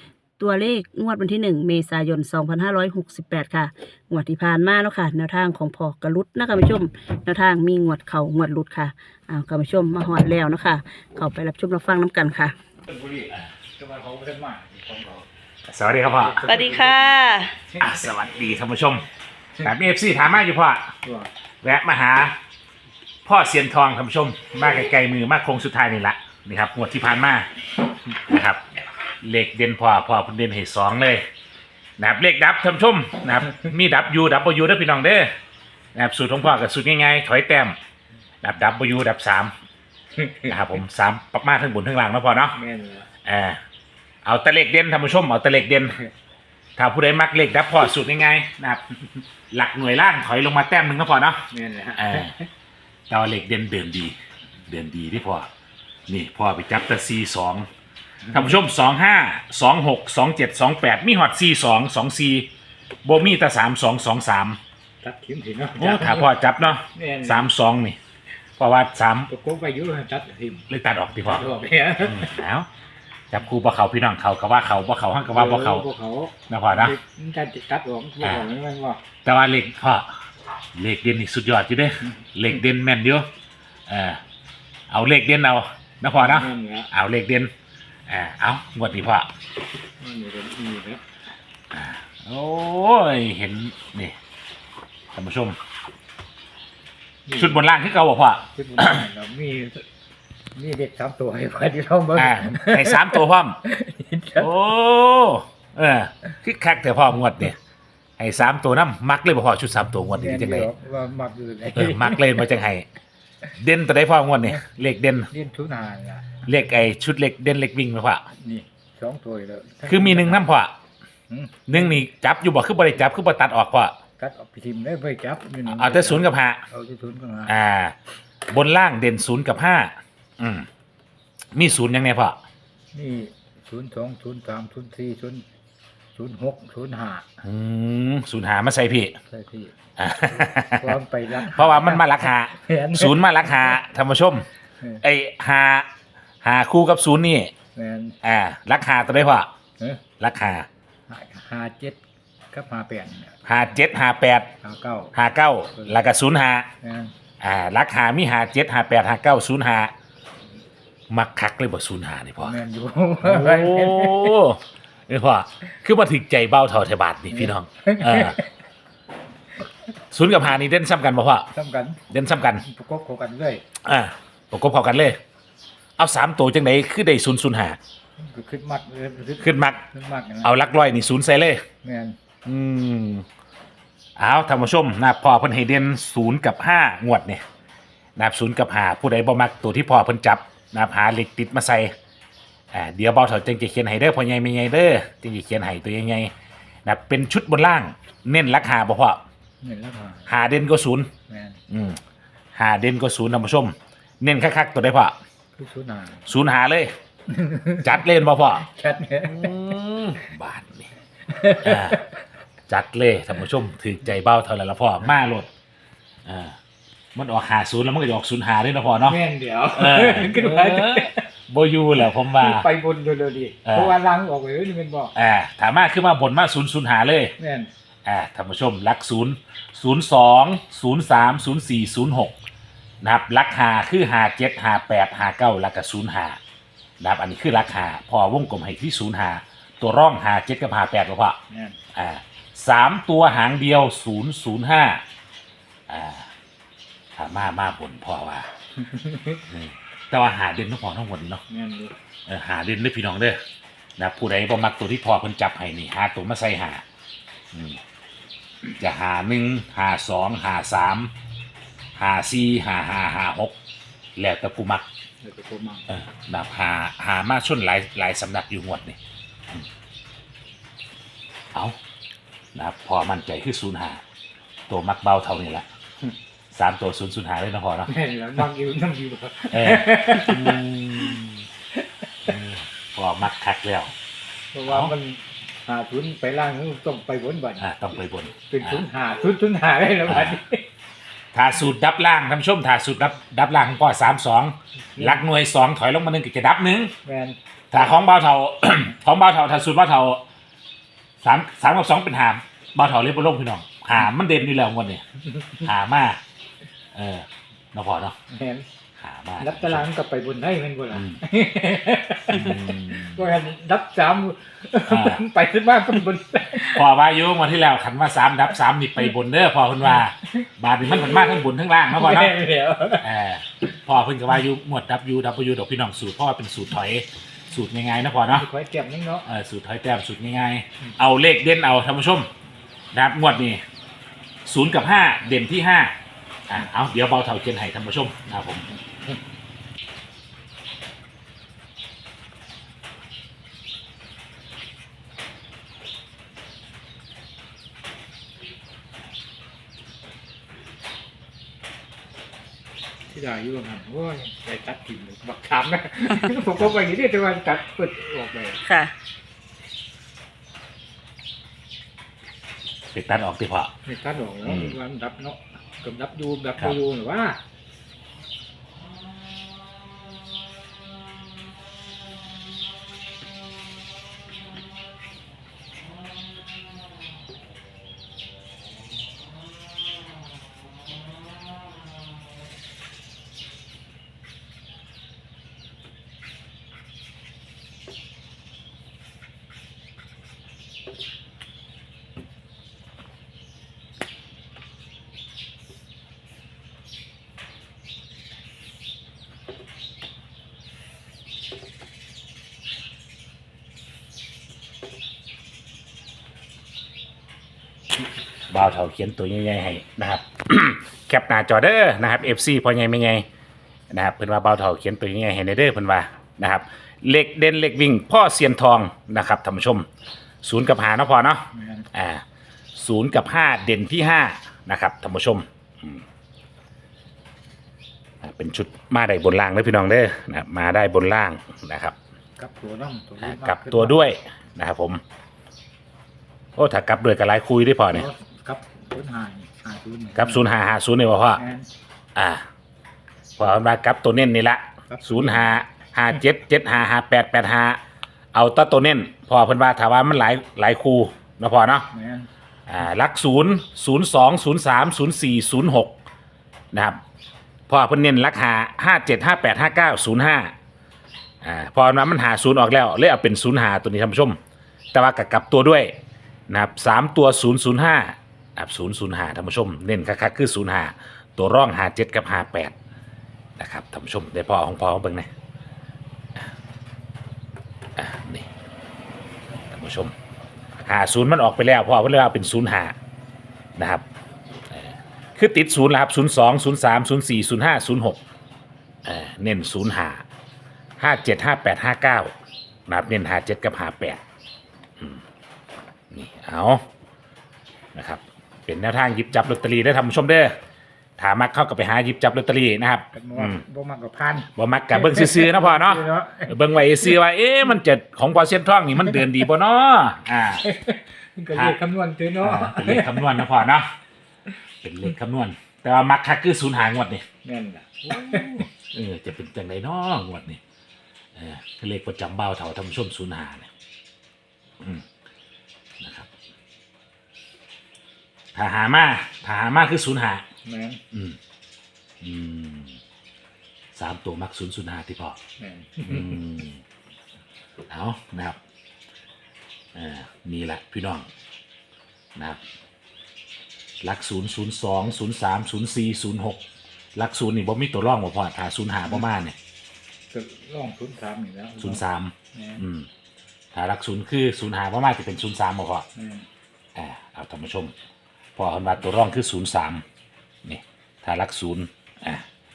ตัวเลขงวดวันที่ 1 เมษายน 2568 ค่ะ งวดที่ผ่านมาแล้วค่ะ แนวทางของพ่อกระลุดนะคะคุณผู้ชม แนวทางมีงวดเข่างวดลุดค่ะอ้าวคุณผู้ชมมาหอดแล้วนะคะ เข้าไปรับชมรับฟังน้ำกันค่ะ ชลบุรีจังหวัดของเพิ่นมาของเขาสวัสดีครับพ่อสวัสดีค่ะ อะสวัสดีท่านผู้ชมแบบเอฟซีถามมาอยู่พ่อตัวแวะมาหา พ่อเซียนทองท่านผู้ชม มาไกลๆมือมาโค้งสุดท้ายนี่ละนี่ครับงวดที่ผ่านมานะครับเลขเด่นพ่อพ่อเพิ่นเด่นให้สองเลยนะครับเลขดับท่านผู้ชมนะครับมีดับยูดับยูด้วยพี่น้องเด้อนะครับสูตรของพ่อกับสูตรง่ายๆถอยแต้มดับดับยูดับสามนะครับผมสามปักมาทั้งบนทั้งล่างนะพ่อเนาะแม่นเลยเออ เอาแตะเลขเด่นท่านผู้ชมเอาแตะเลขเด่นถ้าผู้ใดมักเลขดับพอสูตรง่ายๆนะครับ หลักหน่วยล่างถอยลงมาแต้มหนึ่งก็พอเนาะแม่นเลยฮะเออแต่ว่าเลขเด่นเดินดี เดินดีที่พอนี่พอไปจับแต่ซีสองท่านผู้ชมสองห้าสองหกสองเจ็ดสองแปดมีฮอตซีสองสองซีโบมีแต่สามสองสองสามตัดทิ้งถิ่นเนาะโอ้ถ้าพ่อจับเนาะแม่นสามสองนี่เพราะว่าสามตะโกนไปอยู่ตัดทิ้งเลยตัดออกที่พอตัดออกเนี่ยอืมเอา จับครูบ่เขาพี่น้องเขาก็ว่าเขาบ่เขาห้างก็ว่าบ่เขาพวกเขานะพอนะการตัดออกพวกเขามันว่าแต่ว่าเลขพ่อเลขเด่นนี่สุดยอดอยู่เด้เลขเด่นแม่นเยอะเออเอาเลขเด่นเอานะพ่อนะแม่นเลยเอาเลขเด่นอ่าเอางวดนี้พ่อแม่นเลยนี่นะอ่าโอ้ยเห็นนี่ท่านผู้ชม ชุดบนล่างที่เก่าบอกพ่อ ชุดบนเรามี มีเด็กสามตัวให้ไปที่เราเบิ่งอ่าให้สามตัวพร้อม โอ้เออคิกคักแต่พ่องวดเนี่ยให้สามตัวน้ำมักเลยบ่พ่อชุดสามตัวงวดนี้แม่นจังไดเดียวว่ามักอยู่ไหนเออมักเลยมาจังไห้เด่นตัวใดพ่องวดนี่เลขเด่นเรียนทุนานอะเลขไอ้ชุดเลขเด่นเลขวิ่งไหมพ่อนี่สองตัวเลยคือมีหนึ่งน้ำพ่ออืมหนึ่งนี่จับอยู่บ่คือบ่ได้จับคือบ่ตัดออกพ่อตัดออกไปทิมได้ไปจับอยู่นี่เอาแต่ศูนย์กับห้าเอาที่ศูนย์ก็มาอ่า บนล่างเด่นศูนย์กับห้า อืมมีศูนย์ยังไงพ่อนี่ศูนย์สองศูนย์สามศูนย์สี่ศูนย์ศูนย์หกศูนย์ห้าอืมศูนย์หามาใส่พี่ ใช่พี่อ่าพร้อมไปรักเพราะว่ามันมาราคาแผนศูนย์มาราคาท่านผู้ชม เออไอ้หาหาคู่กับศูนย์นี่ แมนอ่าราคาตัวได้พ่อเออราคาห้าห้าเจ็ดกับห้าแปดเนี่ยหาเจ็ดหาแปดห้าเก้าหาเก้าแล้วก็ศูนย์หาแมนอ่าราคามีหาเจ็ดหาแปดหาเก้าศูนย์หา มักคักเลยบ่ศูนย์หานี่พ่อแมนอยู่โอ้นี่พ่อคือมาถึงใจเบ้าเท่าไทยบาทนี่พี่น้องเออศูนย์กับหานี่เด่นซ้ำกันบ่พ่อสำคัญเด่นซ้ำกัน ประกบเข้ากันเลยอ่าประกบเข้ากันเลย เอาสามตัวจังไหนคือได้ศูนย์ศูนย์หาก็ขึ้นมัดเลยขึ้นมัก ขึ้นมัดนะเอาลักร้อยนี่ศูนย์ใส่เลย แมนอืมเอาท่านผู้ชมนะพ่อเพิ่นให้เด่นศูนย์กับห้างวดเนี่ยนะครับศูนย์กับห้าผู้ใดบ่มักตัวที่พ่อเพิ่นจับ นะครับหาเหล็กติดมาใส่อ่าเดี๋ยวเบาเถาจึงจะเขียนให้เด้อพ่อใหญ่ไม่ใหญ่เด้อจึงจะเขียนให้ตัวใหญ่ๆนะครับเป็นชุดบนล่าง เน้นราคาบ่พ่อเงินแล้วมาหาเด่นก็ศูนย์แมนอืมหาเด่นก็ศูนย์ท่านผู้ชม เน้นคักๆตัวได้พ่อทุกศูนย์หาศูนย์หาเลย จัดเล่นบ่พ่อแคทเนี่ยบาทนี่อ่าจัดเลยท่านผู้ชมถือใจเบ้าเท่าไหร่ละพ่อมาโลดอ่า มันออกหาศูนย์แล้วมันก็จะออกศูนย์หาด้วยนะพ่อเนาะ แม่นเดี๋ยวเออ ขึ้นมาโบอยูแหละผมว่า ไปบนเร็วๆดิเออ เพราะว่าล้างออกไปแล้วนี่มันบอกอ่าถามมาขึ้นมาบนมาศูนย์ศูนย์หาเลย แม่นอ่าท่านผู้ชมลักศูนย์ศูนย์สองศูนย์สามศูนย์สี่ศูนย์หกนะครับลักหาคือหาเจ็ดหาแปดหาเก้าแล้วก็ศูนย์หานะครับอันนี้คือราคาพอวงกลมให้ที่ศูนย์หาตัวร่องหาเจ็ดกับหาแปดหรือเปล่าแม่นอ่าสามตัวหางเดียวศูนย์ศูนย์ห้าอ่า ถามมามาบนพ่อว่าอืมแต่ว่าหาเด่นทั้งพอทั้งหมดนี่เนาะแม่นดิเออหาเด่นด้วยพี่น้องเด้อนะผู้ใดบ่มักตัวที่พ่อเพิ่นจับให้นี่หาตัวมาใส่หาอืมจะหาหนึ่งหาสองหาสามหาสี่หาห้าหาหกแล้วแต่ผู้มัก เดี๋ยวจะโทรมาเออนะหาหามาชนหลายหลายสำนักอยู่งวดนี่อืมเอานะครับพอมั่นใจคือศูนย์หาตัวมักเบาเท่านี้แหละ สามตัวศูนย์ศูนย์หาเลยนะพอเนาะแม่นแล้วบางอยู่น้ำอยู่เอออืมเออพอมักคักแล้วเพราะว่ามันหาศูนย์ไปล่างต้องไปบนบัดอ่าต้องไปบนเป็นศูนย์หาศูนย์ศูนย์หาได้แล้วบัดนี้ถ้าสูตรดับล่างท่านผู้ชมถ้าสูตรดับดับล่างของพ่อสามสองหลักหน่วยสองถอยลงมาหนึ่งก็จะดับหนึ่งแมนถ้าของเบาเทา ของเบาเทาถ้าสูตรเบาเทาสามสามกับสองเป็นหามเบาเทาเรียบร้อยพี่น้องหามมันเด่นอยู่แล้วงวันนี้หามาก เออเนาะพอเนาะแมนหามากรับตารางก็ไปบนได้แมันบ่ล่ะอืมก็งั้นรับสามอ่า ไปขึ้นบ้านก็บนพอว่าอยุ่งวันที่แล้วขันว่าสามดับสามนี่ไปบนเด้อพอเพิ่นว่า บาทนี่มันผลมากทั้งบนทั้งล่างเนาะพอเนาะ แม่แล้วเออพอเพิ่นก็ว่าอยู่หมวดดับยูดับยูดอกพี่น้องสูตรเพราะว่าเป็นสูตรถอยสูตรง่ายๆนะพอเนาะคอยเก็บนึงเนาะ เออสูตรถอยแต้มสูตรง่ายๆเอาเลขเด่นเอาท่านผู้ชมนะครับงวดนี้ศูนย์กับห้าเด่นที่ห้า อะเอาเดี๋ยวเบาเท่าเจนให้ท่านผู้ชมนะครับผมที่ได้อยู่นั่นโอ้ยไปตัดถิ่นเลยบักขามนะ ผมก็ไปอย่างนี้แต่ว่าตัดเปิดออกไปค่ะเด็กตัดออกติพอไม่ตัดออกแล้วอืมวันดับเนาะ กับดับอยูดับครับอยูหรือว่า บาเท่าเขียนตัวใหญ่ๆให้นะครับ แคปหน้าจอเด้อนะครับ FC พอใหญ่ไม่ใหญ่นะครับเพิ่นว่าเบาเท่าเขียนตัวใหญ่ๆให้ในเด้อเพิ่นว่านะครับเลขเด่นเลขวิ่ง พ่อเซียนทองนะครับท่านผู้ชมศูนย์กับหาเนาะพอเนาะแม่นอ่าศูนย์กับห้าเด่นที่ห้านะครับท่านผู้ชมอืมอ่าเป็นชุดมาได้บนล่างเลยพี่น้องเด้อนะครับมาได้บนล่างนะครับ กลับตัวน้องตัวอ่านี้กลับตัวด้วยนะครับผม โอ้ถ้ากลับด้วยกับหลายคุยได้พอเนี่ยกลับ ศูนย์หานี่หาศูนย์กลับศูนย์ห้าห้าศูนย์เนี่ยว่าพ่อ แม่น อ่าพอมากลับตัวเน้นนี่ละครับ ศูนย์ห้าห้าเจ็ดเจ็ดห้าห้าแปดแปดห้าเอาแตัตัวเน้นพอเพิ่นว่าถามว่ามันหลายหลายคูเนาะพอเนาะแม่นอ่าหลักศูนย์ศูนย์สองศูนย์สามศูนย์สี่ศูนย์หกนะครับพอเพิ่นเน้นหลักหาห้าเจ็ดห้าแปดห้าเก้าศูนย์ห้าอ่าพอนั้นมันหาศูนย์ออกแล้วเลยเอาเป็นศูนย์หาตัวนี้ท่านผู้ชม แต่ว่ากับกลับตัวด้วยนะครับสามตัวศูนย์ศูนย์ห้า นะครับศูนย์ศูนย์หาท่านผู้ชม เน้นคักๆคือศูนย์หาตัวร่องหาเจ็ดกับหาแปดนะครับท่านผู้ชมได้พอของพอของเบิ่งหนะอ่านี่ท่านผู้ชมหาศูนย์มันออกไปแล้วพราะว่าเพิ่นเลยเอาเป็นศูนย์หานะครับเอ่อคือติดศูนย์แล้วครับศูนย์สองศูนย์สามศูนย์สี่ศูนย์ห้าศูนย์หกเน้นศูนย์หาห้าเจ็ดห้าแปดห้าเก้านะครับเน้นหาเจ็ดกับหาแปดนี่เอานะครับ เป็นแนวทางหยิบจับลอตเตอรี่ได้ทำชมเด้อถามมักเข้ากับไปหาหยิบจับลอตเตอรี่นะครับกันบ่อืมบ่มากกับพัน บ่มักกับเบิ้งซื้อๆนะพ่อเนาะเนาะ เบิ่งไว้ซื้อว่าเอ๊ะมันจะของพอเซียนท่องนี่มันเดินดีบ่เนาะอ่า มันก็เรียกคำนวณเถอะเนาะอ่าเป็นเลขคำนวณนะพ่อเนาะ เป็นเลขคำนวณ แต่ว่ามักคักคือศูนย์หางวดนี่แม่นล่ะเออจะเป็นจังไดเนาะงวดนี่เออคือเลขประจำเบาเถาทำชมศูนย์หาเนี่ยอืมนะครับ ถ้าหามาถ้าหามาคือศูนย์หาแม่นอืมอืมสามตัวมักศูนย์ศูนย์หาที่พอแม่นอืมเอานะครับอ่านี่แหละพี่น้องนะครับหลักศูนย์ศูนย์สองศูนย์สามศูนย์สี่ศูนย์หกหลักศูนย์นี่บ่มีตัวร่องบ่พอถ้าศูนย์หาบ่มาเนี่ยก็ร่องศูนย์สามนี่แล้วศูนย์สามแม่นอืมถ้าหลักศูนย์คือศูนย์หาบ่มาจะเป็นศูนย์สามบ่พอ แม่น อ่าเอาท่านผู้ชม พอคนว่าตัวร่องคือศูนย์สามนี่ถ้าหลักศูนย์อ่า